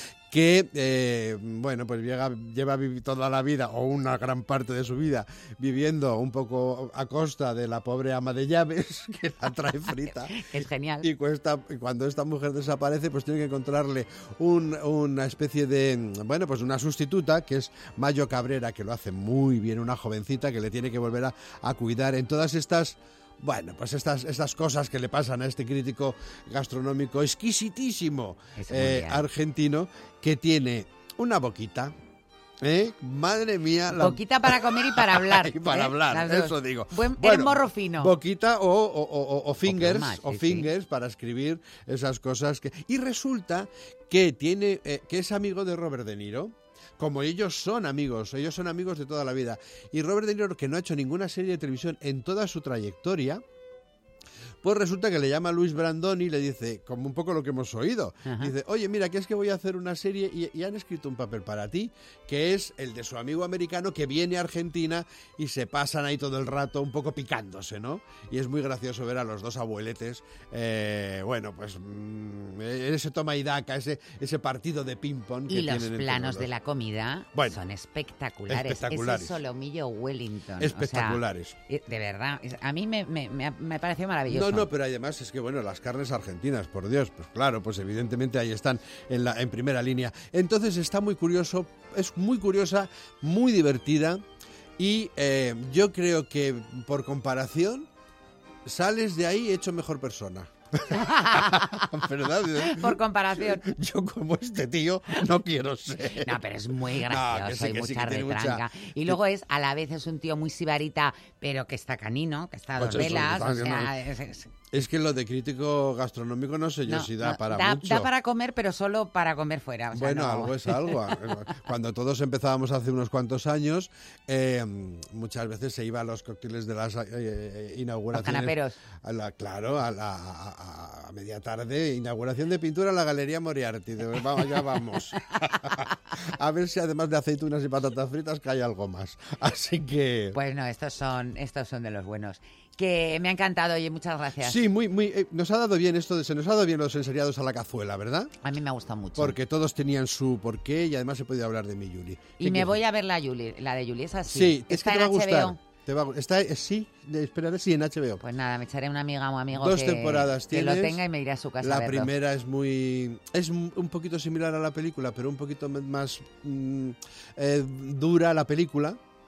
que, eh, bueno, pues llega- lleva vivi- toda la vida o una gran parte de su vida viviendo un poco a costa de la pobre ama de llaves que la trae frita. Es genial. Y, cuesta- y cuando esta mujer desaparece, pues tiene que encontrarle un- una especie de, mm, bueno, pues una sustituta, que es Mayo Cabrera, que lo hace muy bien, una jovencita que le tiene que volver a, a cuidar en todas estas... Bueno, pues estas, estas cosas que le pasan a este crítico gastronómico exquisitísimo eh, Es muy bien. argentino que tiene una boquita, ¿eh? Madre mía, la, Boquita para comer y para hablar. y para ¿eh? hablar, Las dos. eso digo. Buen, eres Bueno, morro fino. Boquita o, o- o- o- o fingers, o, plumas, sí, sí. fingers para escribir esas cosas. que Y resulta que, tiene, eh, que es amigo de Robert De Niro. Como ellos son amigos, ellos son amigos de toda la vida. Y Robert De Niro, que no ha hecho ninguna serie de televisión en toda su trayectoria, pues resulta que le llama Luis Brandoni y le dice, como un poco lo que hemos oído, Ajá. dice, oye, mira, que es que voy a hacer una serie y, y han escrito un papel para ti, que es el de su amigo americano que viene a Argentina y se pasan ahí todo el rato un poco picándose, ¿no? Y es muy gracioso ver a los dos abueletes, eh, bueno, pues mm, ese toma y daca, ese, ese partido de ping-pong que Y los tienen entre planos los de dos. la comida Bueno, son espectaculares. espectaculares. Ese solomillo Wellington. o sea, Espectaculares. eh, de verdad. es- A mí me, me, me, ha- me pareció No, maravilloso. no, pero además es que, bueno, las carnes argentinas, por Dios, pues claro, pues evidentemente ahí están en, la, en primera línea. Entonces está muy curioso, es muy curiosa, muy divertida y eh, yo creo que por comparación sales de ahí hecho mejor persona. ¿Verdad? Por comparación. Yo como este tío no quiero ser. No, pero es muy No, gracioso que sí, y que sí, mucha que tiene mucha- retranca. Y luego es, a la vez es un tío muy sibarita, pero que está canino, que está a dos Ocho, eso, velas. está o sea, haciendo- es- es- Es que lo de crítico gastronómico no sé yo no, si da no, para mucho. da para comer, pero solo para comer fuera. o sea, Bueno, no- algo es algo. Cuando todos empezábamos hace unos cuantos años, eh, muchas veces se iba a los cócteles de las eh, eh, inauguraciones. Los canaperos. A la- claro, a, la, a- a- a media tarde, inauguración de pintura en la Galería Moriarty. De- Vamos, ya vamos. a ver si además de aceitunas y patatas fritas que hay algo más. Así que... Pues no, estos son, estos son de los buenos. Que me ha encantado, oye, muchas gracias. Sí, muy, muy. eh, nos ha dado bien esto, de- se nos ha dado bien los enseriados a la cazuela, ¿verdad? A mí me ha gustado mucho. Porque todos tenían su porqué y además he podido hablar de mi Yuli. Y me voy voy a ver la, Yuli, la de Julie, es así. Sí, es Está que te va a en HBO. gustar. Te va a gu- está, eh, sí, de- espérate, sí, en HBO. Pues nada, me echaré una amiga o amigo Dos que, temporadas que tienes. lo tenga y me iré a su casa. a La verlo. primera es muy. Es m- un poquito similar a la película, pero un poquito me- más mm, eh, dura la película.